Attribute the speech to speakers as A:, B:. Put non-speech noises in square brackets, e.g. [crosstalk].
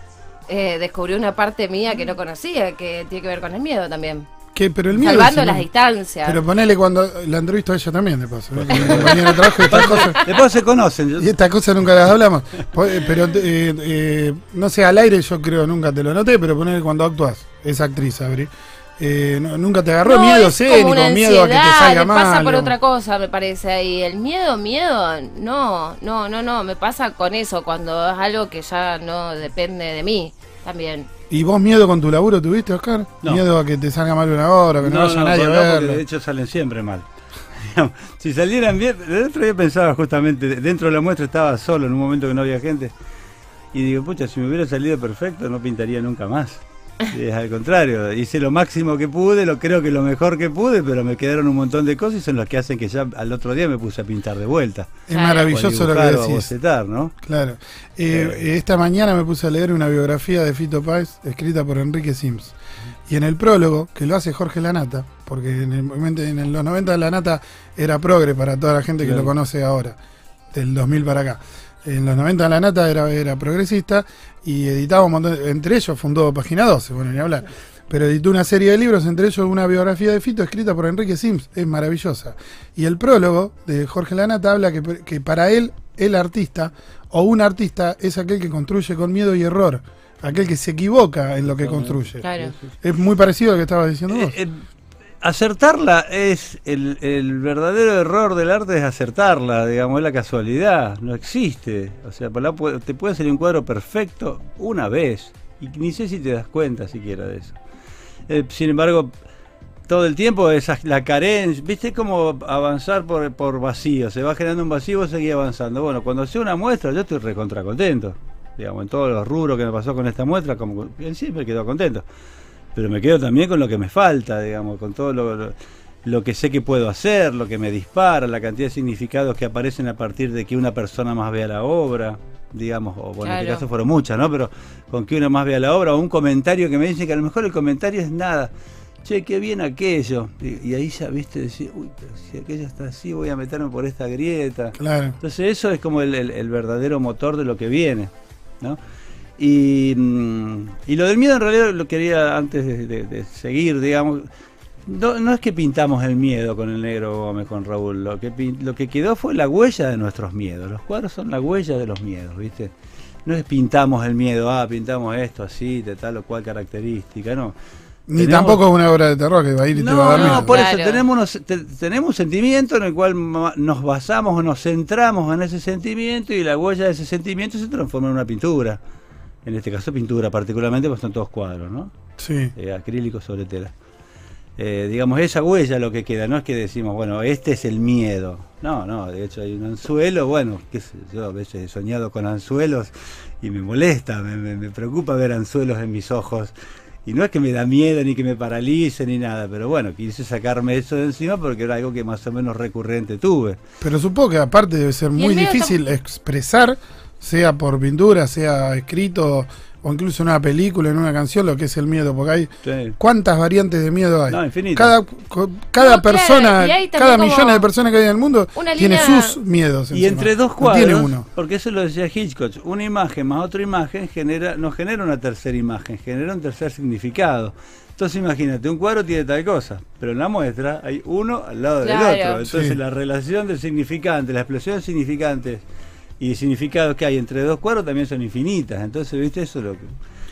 A: eh, descubrí una parte mía que no conocía, que tiene que ver con el miedo también.
B: Pero el miedo
A: Salvando las distancias.
B: Pero ponele cuando la entrevisto a ella también, de paso. ¿eh? de [laughs] trabajo, estas cosas.
C: Después se conocen.
B: Y estas cosas nunca las hablamos. Eh, pero, eh, eh, no sé, al aire yo creo nunca te lo noté, pero ponele cuando actúas. Esa actriz, Abri. Eh, nunca te agarró miedo escénico, miedo a que te salga mal.
A: pasa por otra cosa, me parece ahí. El miedo, miedo, no, no, no, no. Me pasa con eso, cuando es algo que ya no depende de mí también.
B: ¿Y vos miedo con tu laburo tuviste, Oscar? Miedo a que te salga mal una obra, que no, vaya nadie a verlo.
C: de hecho salen siempre mal. [laughs] si salieran bien, el otro día pensaba justamente, dentro de la muestra estaba solo en un momento que no había gente. Y digo, pucha, si me hubiera salido perfecto no pintaría nunca más. Es al contrario, hice lo máximo que pude, lo creo que lo mejor que pude, pero me quedaron un montón de cosas y son las que hacen que ya al otro día me puse a pintar de vuelta.
B: Es maravilloso lo que decís.
C: ¿no?
B: Claro. Eh, esta mañana me puse a leer una biografía de Fito Páez escrita por Enrique Sims. Y en el prólogo, que lo hace Jorge Lanata, porque en, el, en los 90 Lanata era progre para toda la gente que lo conoce ahora, del 2000 para acá en los 90 la nata era, era progresista y editaba un montón, entre ellos fundó Página 12, bueno, ni hablar. Pero editó una serie de libros, entre ellos una biografía de Fito escrita por Enrique Sims, es maravillosa. Y el prólogo de Jorge Lanata habla que, que para él, el artista o un artista es aquel que construye con miedo y error aquel que se equivoca en lo que construye. Es muy parecido a lo que estabas diciendo vos. Eh, eh,
C: acertarla es el, verdadero error del arte es acertarla, digamos, es la casualidad, no existe. O sea, te puede salir un cuadro perfecto una vez y ni sé si te das cuenta siquiera de eso. Eh, sin embargo, todo el tiempo es la carencia, viste cómo avanzar por, por vacío, se va generando un vacío vos seguís avanzando. Bueno, cuando sea una muestra yo estoy recontra contento, digamos, en todos los rubros que me pasó con esta muestra, como en sí me quedo contento pero me quedo también con lo que me falta, digamos, con todo lo, que sé que puedo hacer, lo que me dispara, la cantidad de significados que aparecen a partir de que una persona más vea la obra, digamos, o bueno, en este caso fueron muchas, ¿no? Pero con que una más vea la obra, o un comentario que me dice que a lo mejor el comentario es nada. Che, qué bien aquello. Y, ahí ya, viste, decir, uy, pero si aquello está así, voy a meterme por esta grieta.
B: Claro.
C: Entonces eso es como el, el verdadero motor de lo que viene, ¿no? Y, mm, y, lo del miedo en realidad lo quería antes de, seguir, digamos. No, es que pintamos el miedo con el negro Gómez, con Raúl. Lo que, lo que quedó fue la huella de nuestros miedos. Los cuadros son la huella de los miedos, ¿viste? no es pintamos el miedo, ah, pintamos esto así, de tal o cual característica, no.
B: Ni
C: Tenemos-
B: tampoco es una obra de terror que va a ir y te va a
C: No,
B: dar
C: no,
B: miedo.
C: por
A: Claro.
C: eso tenemos, unos- te- tenemos un sentimiento en el cual ma- nos basamos o nos centramos en ese sentimiento y la huella de ese sentimiento se transforma en una pintura. En este caso pintura particularmente, porque son todos cuadros, ¿no?
B: Sí.
C: Eh, acrílicos sobre tela. Eh, digamos, esa huella lo que queda, no es que decimos, bueno, este es el miedo. No, no, de hecho hay un anzuelo, bueno, sé yo a veces he soñado con anzuelos y me molesta, me, me- me preocupa ver anzuelos en mis ojos. Y no es que me da miedo ni que me paralice ni nada, pero bueno, quise sacarme eso de encima porque era algo que más o menos recurrente tuve.
B: Pero supongo que aparte debe ser muy difícil expresar, sea por pintura, sea escrito o incluso en una película, en una canción, lo que es el miedo, porque hay
C: Sí.
B: cuántas variantes de miedo hay.
C: No, infinitas.
B: Cada,
A: No,
B: persona, cada millones de personas que hay en el mundo tiene
A: línea-
B: sus miedos.
C: Y
B: encima.
C: entre dos
B: No
C: cuadros,
B: tiene uno.
C: porque eso lo decía Hitchcock, una imagen más otra imagen genera, no genera una tercera imagen, genera un tercer significado. Entonces imagínate, un cuadro tiene tal cosa, pero en la muestra hay uno al lado
A: Claro.
C: del otro. Entonces
B: Sí.
C: la relación del significante, la explosión de significantes y significados que hay entre dos cuadros también son infinitas. Entonces, viste, eso es lo que